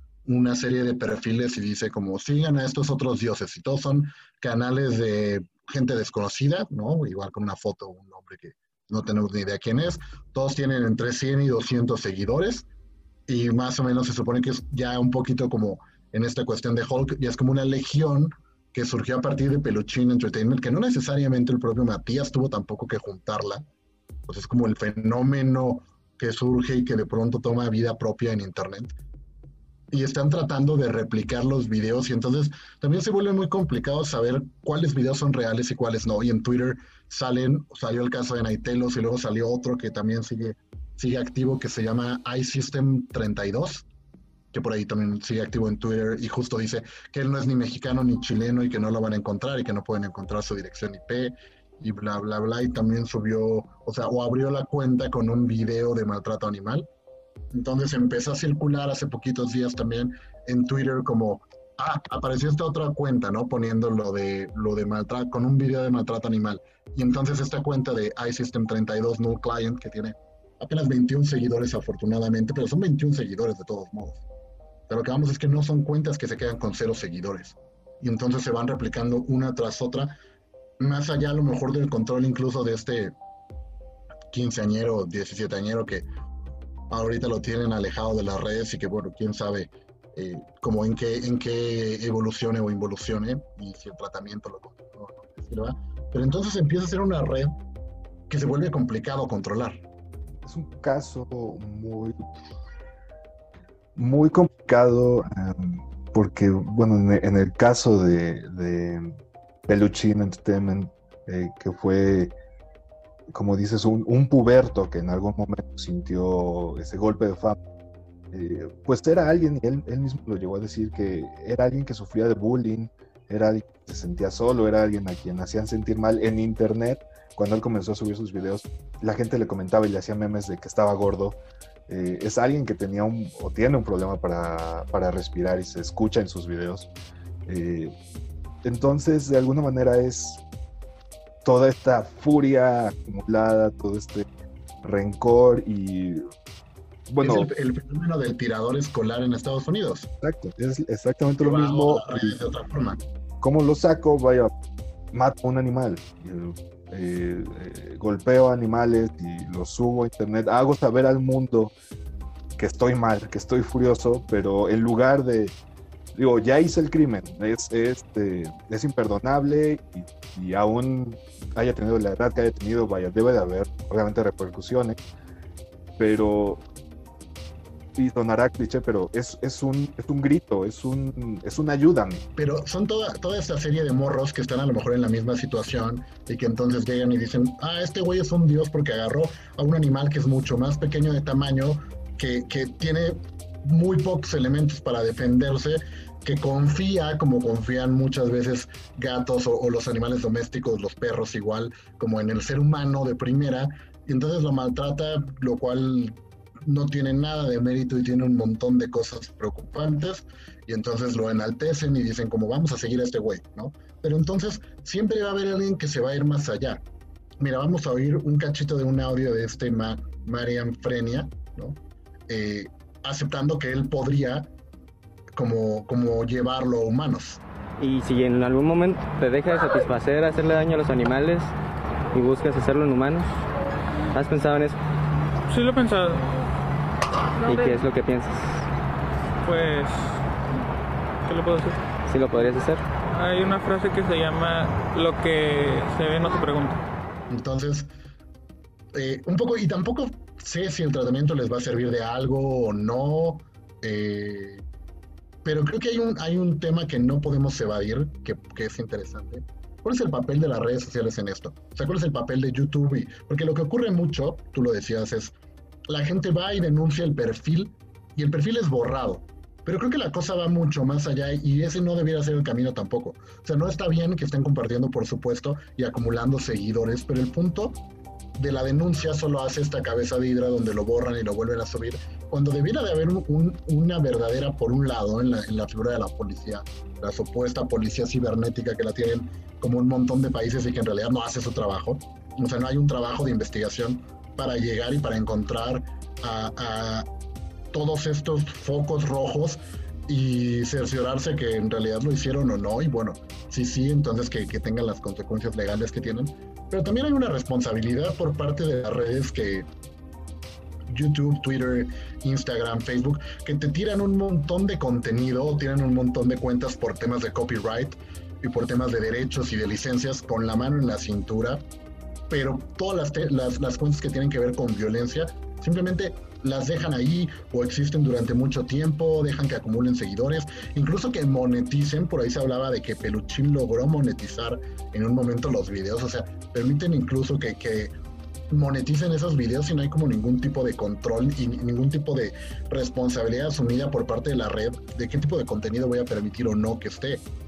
una serie de perfiles y dice como sigan a estos otros dioses y todos son canales de gente desconocida, ¿no? Igual con una foto, un nombre que no tenemos ni idea quién es. Todos tienen entre 100 y 200 seguidores y más o menos se supone que es ya un poquito como en esta cuestión de Hulk, y es como una legión que surgió a partir de Peluchín Entertainment, que no necesariamente el propio Matías tuvo tampoco que juntarla. Pues es como el fenómeno que surge y que de pronto toma vida propia en Internet. Y están tratando de replicar los videos y entonces también se vuelve muy complicado saber cuáles videos son reales y cuáles no. Y en Twitter salen, salió el caso de Naitelos y luego salió otro que también sigue, sigue activo que se llama iSystem 32 que por ahí también sigue activo en Twitter y justo dice que él no es ni mexicano ni chileno y que no lo van a encontrar y que no pueden encontrar su dirección IP y bla, bla, bla. Y también subió, o sea, o abrió la cuenta con un video de maltrato animal. Entonces empezó a circular hace poquitos días también en Twitter como, ah, apareció esta otra cuenta, ¿no? Poniendo lo de, lo de maltrato, con un video de maltrato animal. Y entonces esta cuenta de iSystem32 Null Client, que tiene apenas 21 seguidores afortunadamente, pero son 21 seguidores de todos modos. Pero lo que vamos es que no son cuentas que se quedan con cero seguidores. Y entonces se van replicando una tras otra, más allá a lo mejor del control incluso de este quinceañero, diecisietañero que ahorita lo tienen alejado de las redes y que bueno, quién sabe eh, como en qué, en qué evolucione o involucione y si el tratamiento lo no, no sirva. Pero entonces empieza a ser una red que se vuelve complicado controlar. Es un caso muy muy complicado um, porque, bueno, en, el caso de, de Peluchin Entertainment, eh, que fue como dices, un, un puberto que en algún momento sintió ese golpe de fama, eh, pues era alguien, y él, él mismo lo llegó a decir, que era alguien que sufría de bullying, era alguien que se sentía solo, era alguien a quien hacían sentir mal en internet. Cuando él comenzó a subir sus videos, la gente le comentaba y le hacía memes de que estaba gordo. Eh, es alguien que tenía un, o tiene un problema para, para respirar y se escucha en sus videos. Eh, entonces, de alguna manera es toda esta furia acumulada, todo este rencor y bueno, es el, el, fenómeno del tirador escolar en Estados Unidos. Exacto, es exactamente lo mismo. De otra forma. ¿Cómo lo saco? Vaya, mato a un animal, eh, eh, golpeo animales y los subo a internet, hago saber al mundo que estoy mal, que estoy furioso, pero en lugar de, digo, ya hice el crimen, es, es, eh, es imperdonable y, y, aún haya tenido la edad que haya tenido, vaya, debe de haber obviamente repercusiones, pero sí sonará cliché, pero es, es, un, es un grito, es un, es un ayúdame. Pero son toda, toda esta serie de morros que están a lo mejor en la misma situación y que entonces llegan y dicen, ah, este güey es un dios porque agarró a un animal que es mucho más pequeño de tamaño, que, que tiene muy pocos elementos para defenderse, que confía, como confían muchas veces gatos o, los animales domésticos, los perros igual, como en el ser humano de primera, y entonces lo maltrata, lo cual no tiene nada de mérito y tiene un montón de cosas preocupantes y entonces lo enaltecen y dicen como vamos a seguir a este güey, ¿no? Pero entonces siempre va a haber alguien que se va a ir más allá. Mira, vamos a oír un cachito de un audio de este Ma Marian Frenia, ¿no? Eh, aceptando que él podría como, como llevarlo a humanos. Y si en algún momento te deja de satisfacer hacerle daño a los animales y buscas hacerlo en humanos, ¿has pensado en eso? Sí lo he pensado. ¿Y qué es lo que piensas? Pues, ¿qué lo puedo hacer? ¿Sí lo podrías hacer? Hay una frase que se llama lo que se ve no se pregunta. Entonces, eh, un poco, y tampoco sé si el tratamiento les va a servir de algo o no, eh, pero creo que hay un, hay un tema que no podemos evadir, que, que es interesante. ¿Cuál es el papel de las redes sociales en esto? O sea, ¿cuál es el papel de YouTube? Porque lo que ocurre mucho, tú lo decías, es la gente va y denuncia el perfil y el perfil es borrado. Pero creo que la cosa va mucho más allá y ese no debiera ser el camino tampoco. O sea, no está bien que estén compartiendo, por supuesto, y acumulando seguidores, pero el punto de la denuncia solo hace esta cabeza de hidra donde lo borran y lo vuelven a subir, cuando debiera de haber un, un, una verdadera, por un lado, en la, en la, figura de la policía, la supuesta policía cibernética que la tienen como un montón de países y que en realidad no hace su trabajo. O sea, no hay un trabajo de investigación para llegar y para encontrar a, a todos estos focos rojos y cerciorarse que en realidad lo hicieron o no. Y bueno, sí, sí, entonces que, que, tengan las consecuencias legales que tienen. Pero también hay una responsabilidad por parte de las redes que YouTube, Twitter, Instagram, Facebook, que te tiran un montón de contenido, tienen un montón de cuentas por temas de copyright y por temas de derechos y de licencias con la mano en la cintura. Pero todas las, las, las cuentas que tienen que ver con violencia simplemente las dejan ahí o existen durante mucho tiempo, dejan que acumulen seguidores, incluso que moneticen, por ahí se hablaba de que Peluchín logró monetizar en un momento los videos, o sea, permiten incluso que, que moneticen esos videos y no hay como ningún tipo de control y ningún tipo de responsabilidad asumida por parte de la red de qué tipo de contenido voy a permitir o no que esté.